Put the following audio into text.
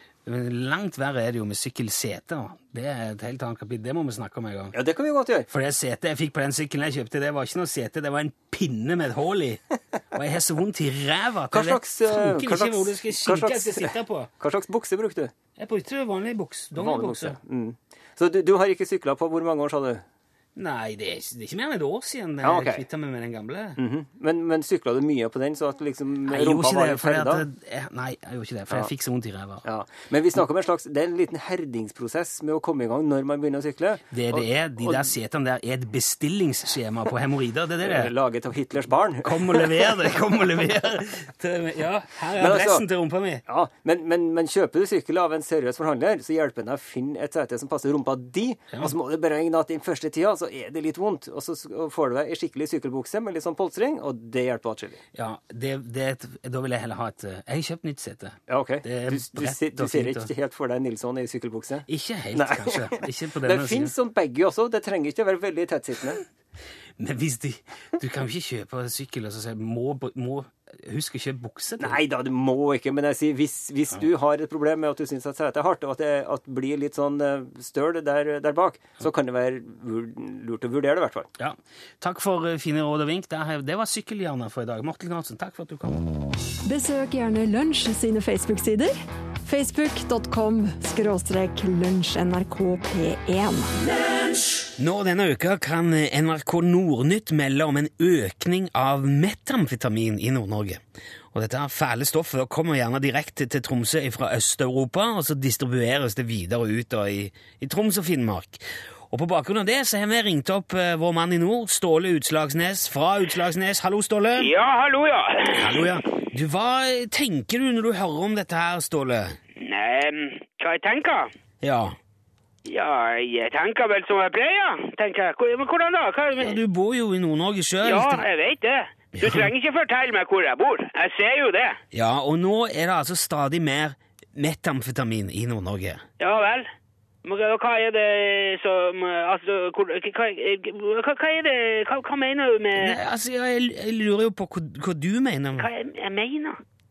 Men langt verre er det jo med sykkelseter. Det er et helt annet kapittel. Det må vi snakke om en gang. Ja, det kan vi godt gjøre. For det setet jeg fikk på den sykkelen jeg kjøpte, det var ikke noe sete, det var en pinne med et hull i. Og jeg har så vondt i ræva at Hva jeg vet slags, eh, fanken hva slags- ikke hvor du skal hva skinke jeg skal slags- sitte på. Hva slags bukse brukte du? Jeg brukte vanlig buks. Vanlig Dongeribukse. Mm. Så du, du har ikke sykla på hvor mange år, sa du? Nei, det er, ikke- det er ikke mer enn et år siden jeg Ja, ok. kvittet meg med den gamle. Mhm. Men, men sykla du mye på den, så at liksom Nei, jeg gjorde rumpa ikke var det, litt for at, ferda? jeg, nei, jeg gjorde ikke det, for jeg fikk så vondt i ræva. Ja. Men vi snakker om en slags, det er en liten herdingsprosess med å komme i gang når man begynner å sykle. Det det er, de der setene der er et bestillingsskjema på hemoroider, det er det det er. Laget av Hitlers barn. Kom og lever det, kom og lever. Til- Ja, her er Men altså- adressen til rumpa mi. Ja, men, men, men kjøper du sykkel av en seriøs forhandler, så hjelper den deg å finne et sete som passer rumpa di. Og så må du beregne at den første tida så er det litt vondt, og så s- og får du deg ei skikkelig sykkelbukse med litt sånn polstring, og det hjelper atskillig. Ja, det, det, er et- da vil jeg heller ha et eh, Jeg har kjøpt nytt sete. Ja, OK. Det er Du, du, bredt ser- du og ser fint, ikke og- helt for deg Nilsson i sykkelbukse? Ikke helt, Nei. kanskje. Ikke på Det denne fins siden. sånn baggy også, det trenger ikke å være veldig tettsittende. Men hvis de Du kan jo ikke kjøpe sykkel og så si må, br- må Jeg husker ikke bukse til. Nei da, du må ikke, men jeg sier hvis, hvis du har et problem med at du syns at setet er hardt, og at det at det blir litt sånn eh, støl der, der bak, så kan det være vur- lurt å vurdere det, i hvert fall. Ja. Takk for eh, fine råd og vink. Det er- Det var Sykkelhjernen for i dag. Morten Knutsen, takk for at du kom. Besøk gjerne Lunsj sine Facebook-sider. Facebook.com skråstrek lunsjnrkp1. Nå denne uka kan NRK Nordnytt melde om en økning av metamfetamin i Nord-Norge. Og dette fæle stoffet kommer gjerne direkte til Tromsø fra Øst-Europa, og så distribueres det videre ut da, i, i Troms og Finnmark. Og på bakgrunn av det så har vi ringt opp eh, vår mann i nord, Ståle Utslagsnes fra Utslagsnes. Hallo, Ståle. Ja, hallo, ja. Hallo, ja. Du, hva tenker du når du hører om dette her, Ståle? Nei, hva jeg tenker? Ja. Ja, jeg tenker vel som jeg pleier, tenker jeg. Hvor- Men hvordan da? Hva, ja du bor jo i Nord-Norge sjøl. ja, jeg vet det. Du Ja. trenger ikke fortelle meg hvor jeg bor. Jeg ser jo det. Ja, og nå er det altså stadig mer metamfetamin i Nord-Norge. Ja vel. Men hva hva er det som Altså, hvor, hva, hva, hva er det Hva, hva mener du med Nei, Altså, jeg, jeg lurer jo på hva, hva du mener. Hva jeg, jeg mener?